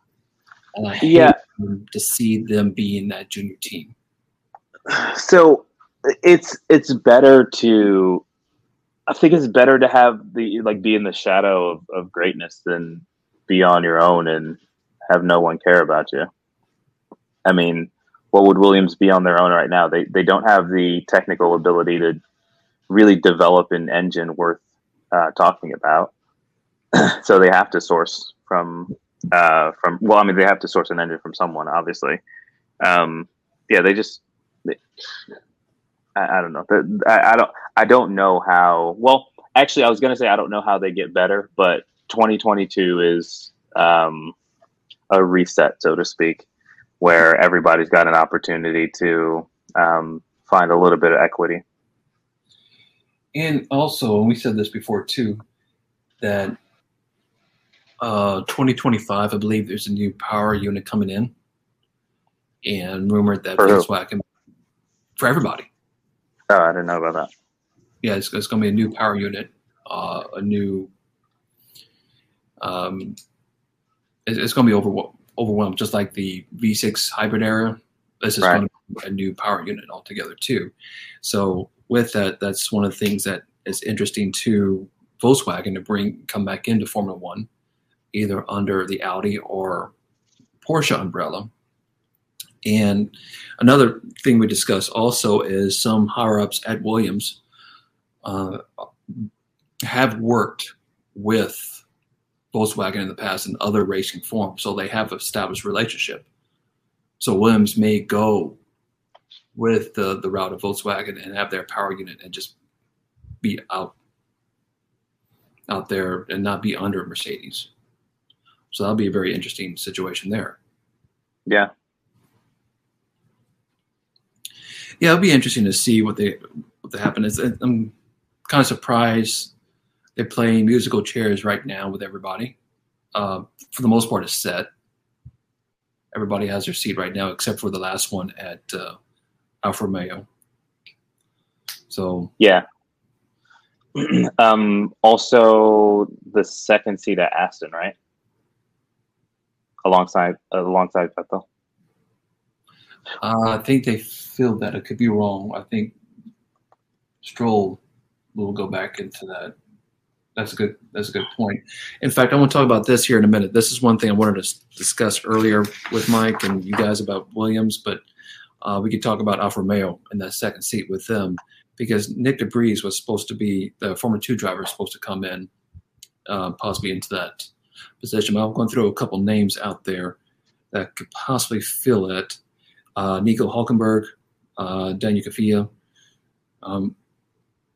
And I hate Yeah. to see them be in that junior team. So it's it's better to i think it's better to have the like be in the shadow of, of greatness than be on your own and have no one care about you. I mean what would williams be on their own right now? They they don't have the technical ability to really develop an engine worth uh, talking about. So they have to source from uh, from well i mean they have to source an engine from someone obviously. Um, yeah they just I, I don't know. I, I don't. I don't know how. Well, actually, I was going to say I don't know how they get better, but 2022 is um, a reset, so to speak, where everybody's got an opportunity to um, find a little bit of equity. And also, and we said this before too, that uh, 2025, I believe there's a new power unit coming in, and rumored that For? Volkswagen for everybody. Oh, I didn't know about that. Yeah, it's, it's going to be a new power unit, uh, a new. Um, it's, it's going to be over, overwhelmed, just like the V6 hybrid era. This is Right. going to be a new power unit altogether too. So with that, that's one of the things that is interesting to Volkswagen to bring come back into Formula One, either under the Audi or Porsche umbrella. And another thing we discussed also is some higher ups at Williams uh, have worked with Volkswagen in the past in other racing forms, so they have established relationship. So Williams may go with the the route of Volkswagen and have their power unit and just be out out there and not be under Mercedes. So that'll be a very interesting situation there. Yeah. Yeah, it'll be interesting to see what they what they happen. Is I'm kind of surprised they're playing musical chairs right now with everybody. Uh, for the most part, it's set. Everybody has their seat right now, except for the last one at uh, Alfa Romeo. So Yeah. um, also, the second seat at Aston, right? Alongside alongside Vettel. Uh, I think they filled that. I could be wrong. I think Stroll will go back into that. That's a good. That's a good point. In fact, I want to talk about this here in a minute. This is one thing I wanted to discuss earlier with Mike and you guys about Williams, but uh, we could talk about Alfa Romeo in that second seat with them because Nick de Vries was supposed to be the Formula Two driver, supposed to come in, uh, possibly into that position. But I'm going through a couple names out there that could possibly fill it. Uh, Nico Hulkenberg, uh, Daniel Kvyat, um,